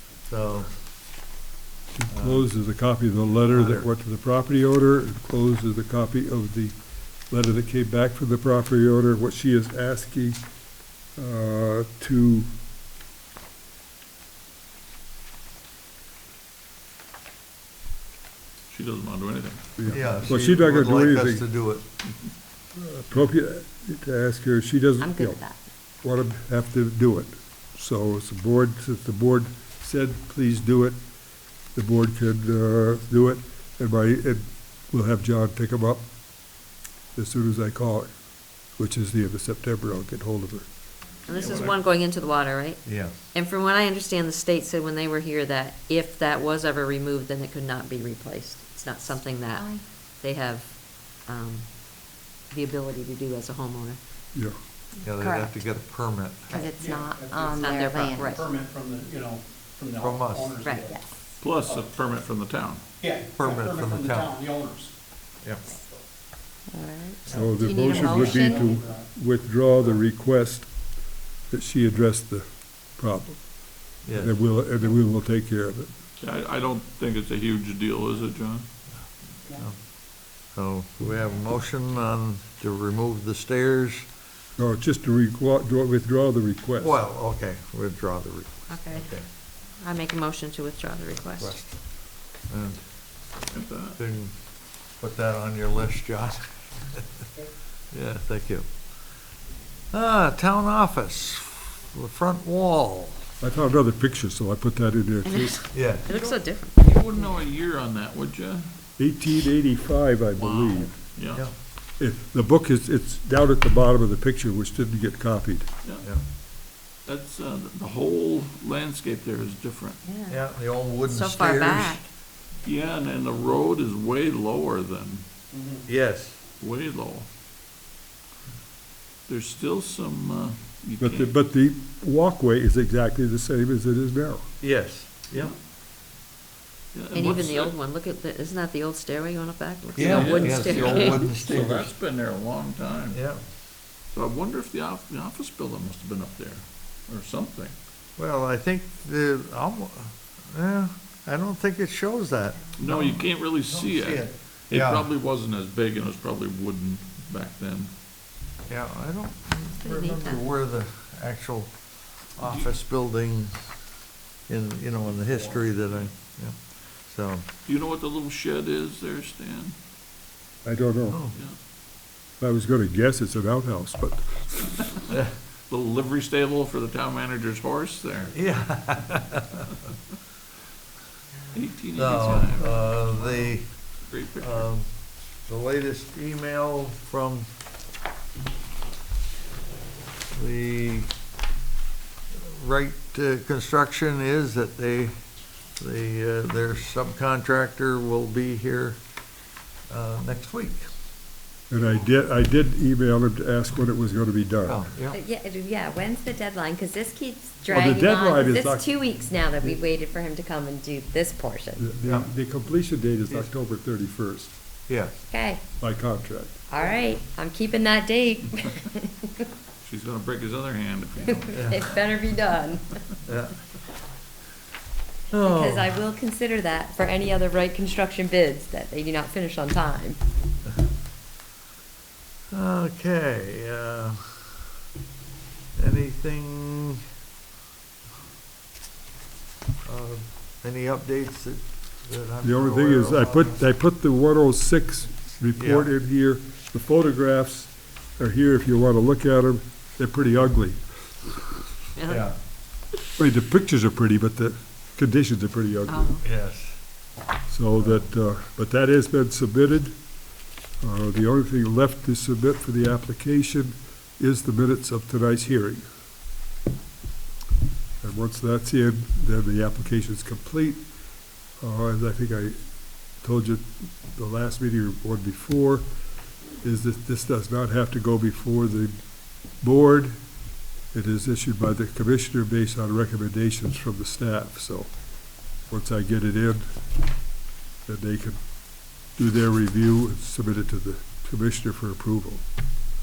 So, Enclosed is a copy of the letter Letter. that went to the property owner. Enclosed is a copy of the letter that came back from the property owner. What she is asking uh, to She doesn't want to do anything. yeah, she Well, she's not gonna would do like us to anything. do it. appropriate, to ask her, she doesn't, I'm you good know, with that. want to have to do it. So it's the board, since the board said, please do it, the board could uh, do it, and my, and we'll have John pick him up as soon as I call her, which is the end of September, I'll get hold of her. And this is one going into the water, right? Yeah. And from what I understand, the state said when they were here that if that was ever removed, then it could not be replaced. It's not something that they have, um, the ability to do as a homeowner. Yeah, Yeah, they'd have to Correct. get a permit. Because it's Yeah, not that's- on It's not their their pro- land. right. Permit from the, you know, from the From us. owners. Right. Yes. Plus a permit from the town. Yeah. a Permit from the town. The owners. Yeah. All right. so Do the you need a motion would be to motion? withdraw the request that she addressed the problem, and then Yeah, we'll, and then we will take care of it. I, I don't think it's a huge deal, is it, John? so we have a motion on to remove the stairs. No, just to requ- draw- withdraw the request. Well, okay, withdraw the request. Okay, Okay, I make a motion to withdraw the request. request. And If that- then put that on your list, Josh. Yeah, thank you. Ah, town office, the front wall. I found another picture, so I put that in there too. Yeah. It looks so different. You wouldn't know a year on that, would you? 1885, I believe. Yeah, It- The book is, it's down at the bottom of the picture, which didn't get copied. yeah. That's, uh, the- the whole landscape there is different. Yeah, the old wooden So stairs. far back. Yeah, and, and the road is way lower than, Yes. way low. There's still some, uh, you But the, can't- but the walkway is exactly the same as it is now. Yes. Yeah. Yeah, And even what's the that- old one, look at, the- isn't that the old stairway going up back? Looks like Yeah, a wooden yes, the old staircase. wooden So stairs. that's been there a long time. Yeah, So I wonder if the off, the office building must have been up there or something. well, I think the, almo- eh, I don't think it shows that. No, you can't really see see it. it. It Yeah. probably wasn't as big and it was probably wooden back then. Yeah, I don't pretty neat, remember huh? where the actual office building in, you know, in the history that I, yeah, so, Do you know what the little shed is there, Stan? I don't know. oh, Yeah, I was gonna guess it's an outhouse, but Little livery stable for the town manager's horse there, yeah. eighteen So, eighty-five, uh, the, great picture. um, the latest email from the Wright uh, Construction is that they, the, uh, their subcontractor will be here, uh, next week. And I did, I did email him to ask when it was gonna be done. Oh, yeah. Uh, Yeah, it- yeah, when's the deadline? Because this keeps Well, the dragging on. deadline 'cause is Oc- It's two weeks now that we've waited for him to come and do this portion. The- The, the completion date is Yes. October 31st Yeah, Okay, by contract. all right, I'm keeping that date. She's gonna break his other hand if he don't. It better be done, yeah. Oh. because I will consider that for any other right construction bids that they do not finish on time. Oh, Okay, uh, anything? uh, Any updates that, that I'm. The only thing is, I put, I put the one oh six report Yeah. in here, the photographs are here if you wanna look at them, they're pretty ugly. Yeah, I mean, the pictures are pretty, but the conditions are pretty ugly. Oh, yes, So that, uh, but that has been submitted. Uh, The only thing left to submit for the application is the minutes of tonight's hearing. And once that's in, then the application's complete. Uh, And I think I told you the last meeting or one before, is that this does not have to go before the board. It is issued by the commissioner based on recommendations from the staff. So once I get it in, that they can do their review and submit it to the commissioner for approval.